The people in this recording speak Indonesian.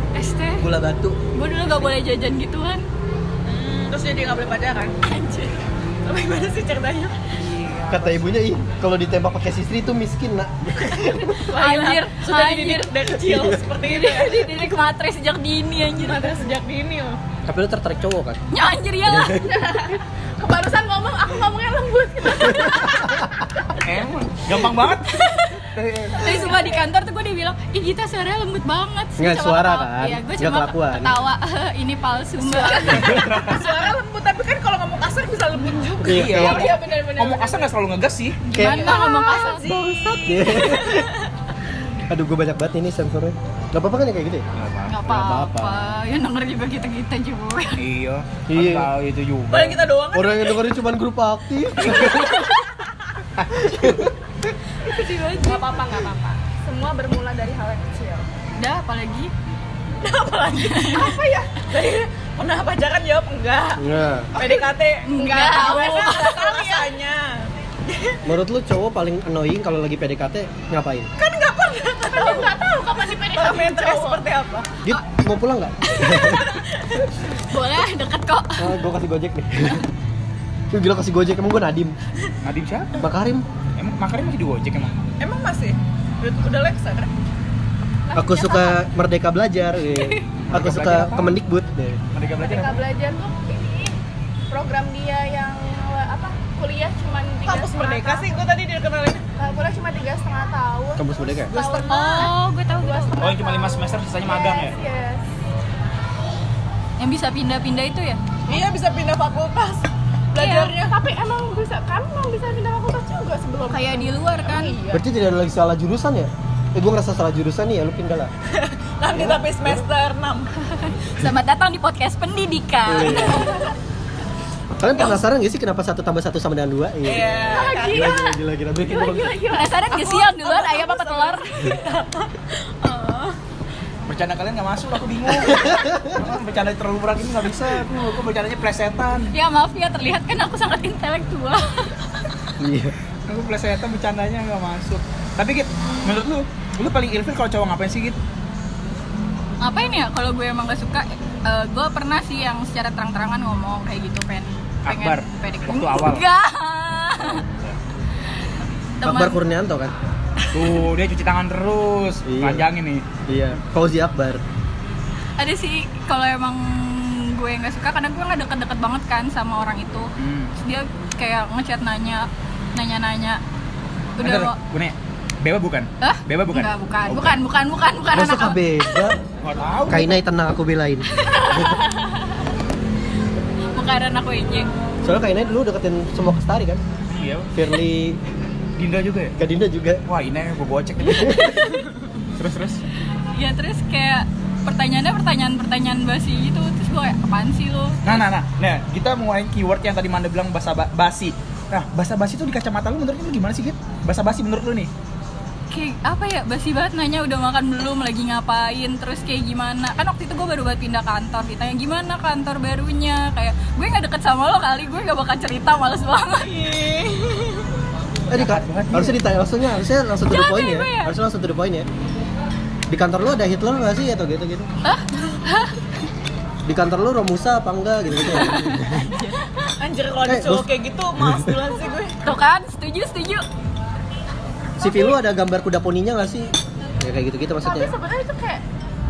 ST. gula batu. Gue dulu gak boleh jajan gituan. Hmm, terus jadi nggak boleh pacaran Anjir. tapi gimana sih ceritanya Kata ibunya, "Ih, kalau ditembak pakai sisri itu miskin, Nak." Anjir, sudah anjir. dididik dari kecil seperti itu ya Dididik materi sejak dini anjir. Mata sejak dini loh Tapi lu tertarik cowok kan? Ya anjir iyalah. kebarusan ngomong aku ngomongnya lembut Emang gampang banget. Tapi semua di kantor tuh gue dibilang, "Ih, Gita suaranya lembut banget." Gua Nggak, cuma suara ketawa. kan? Iya, gue Nggak cuma kelakuan. ketawa. "Eh, Ini palsu mbak. suara lembut tapi kan kalau ngomong kasar bisa lembut juga Iya. iya iya benar-benar Ngomong kasar nggak selalu ngegas sih. Gimana ngomong kasar sih? Aduh, gue banyak banget ini sensornya. Gak apa-apa kan ya kayak gitu ya? Gak apa-apa. apa-apa. Ya denger juga kita-kita juga. Iya. Iya. Atau itu juga. Paling kita doang kan Orang yang dengerin cuma grup aktif. nggak apa-apa nggak apa-apa semua bermula dari hal yang kecil Udah, apalagi apa ya? Tadi pernah pacaran jawab enggak. Nah, Oh. PDKT Enggak. Awalnya kan enggak tahu rasanya. menurut lu cowok paling annoying kalau lagi PDKT ngapain? Kan enggak pernah kan dia nggak tahu kapan di PDKT parameternya cowok. seperti apa. Git, mau pulang nggak? boleh deket kok. Ah, gue kasih gojek nih. Lu gila kasih gojek, emang gue Nadim? Nadiem siapa? Makarim? Emang makarnya masih di Gojek emang? Emang masih? Udah, udah Lexa kan? Aku suka Merdeka Belajar. iya. Aku suka Kemendikbud. iya. Merdeka belajar mereka apa? belajar tuh ini program dia yang eh, apa kuliah cuma tiga Kampus setengah Merdeka tahun. sih gua tadi dikenalin. Eh, kuliah cuma tiga setengah tahun Kampus Merdeka. ya? Dua setengah Oh, gue tahu dua gue. setengah Oh, yang cuma tahun. 5 semester sisanya magang ya? Yes, yes. Yang bisa pindah-pindah itu ya? Iya bisa pindah fakultas. belajarnya Belajarnya Iya, tapi emang bisa kan emang bisa pindah fakultas juga sebelum Kayak di luar kan. iya Berarti tidak ada lagi salah jurusan ya? Eh, gue ngerasa salah jurusan nih ya, lu pindah lah. nanti tapi semester 6. Iya. Selamat datang di podcast pendidikan. Kalian penasaran gak sih kenapa satu tambah satu sama dengan dua? Iya. Gila, Ah, gila gila, gila, gila. Bikin gila dong. gila gila Penasaran gak sih yang duluan ayam apa telur? bercanda kalian nggak masuk aku bingung Emang bercanda terlalu berat ini nggak bisa aku aku bercandanya plesetan Ya maaf ya terlihat kan aku sangat intelektual. Iya. aku plesetan bercandanya nggak masuk tapi git menurut lu lu paling ilfil kalau cowok ngapain sih git Ngapain ya kalau gue emang gak suka? eh, gue pernah sih yang secara terang-terangan ngomong kayak gitu pengen pengen Akbar, pengen- waktu awal. Enggak. Akbar Teman Kurnianto kan? tuh dia cuci tangan terus Iya. panjangin nih Iya. Fauzi Akbar. ada sih kalau emang gue nggak suka kadang gue nggak deket-deket banget kan sama orang itu hmm. Terus dia kayak ngechat nanya nanya-nanya udah Bentar, lo gue nanya, beba bukan Hah? beba bukan Enggak, bukan. Oh, bukan, bukan, bukan, bukan, Kan Masuk anak- beda. nggak tahu Kainai tenang aku belain. bukan anak WJ. Soalnya Kainai dulu deketin semua kestari kan? iya Firly, Dinda juga ya Gadinda juga. wah ini gue gocek terus terus Ya terus kayak pertanyaannya pertanyaan-pertanyaan basi gitu. Terus gue kayak apaan sih lo? nah nah nah nah kita mulai keyword yang tadi Manda bilang bahasa ba- basi nah bahasa basi itu di kacamata lu menurut lu gimana sih git bahasa basi menurut lu nih Kayak apa ya basi banget nanya udah makan belum, lagi ngapain, terus kayak gimana? Kan waktu itu gue baru banget pindah kantor, ditanya gimana kantor barunya? Kayak gue nggak deket sama lo kali, gue nggak bakal cerita, males banget. Eh, di, Jahat banget harusnya ditanya langsungnya, harusnya langsung to the Jahat point ya, ya. gue ya? Harusnya langsung to the point ya. Di kantor lu ada Hitler nggak sih atau gitu gitu? Di kantor lu Romusa apa enggak gitu gitu? Anjir kalau ada Eh, cowok bos. kayak gitu males duluan sih gue. Tuh kan, setuju, setuju. gitu. CV lu ada gambar kuda poninya nggak sih? Ya kayak gitu gitu tapi maksudnya. sebenarnya itu kayak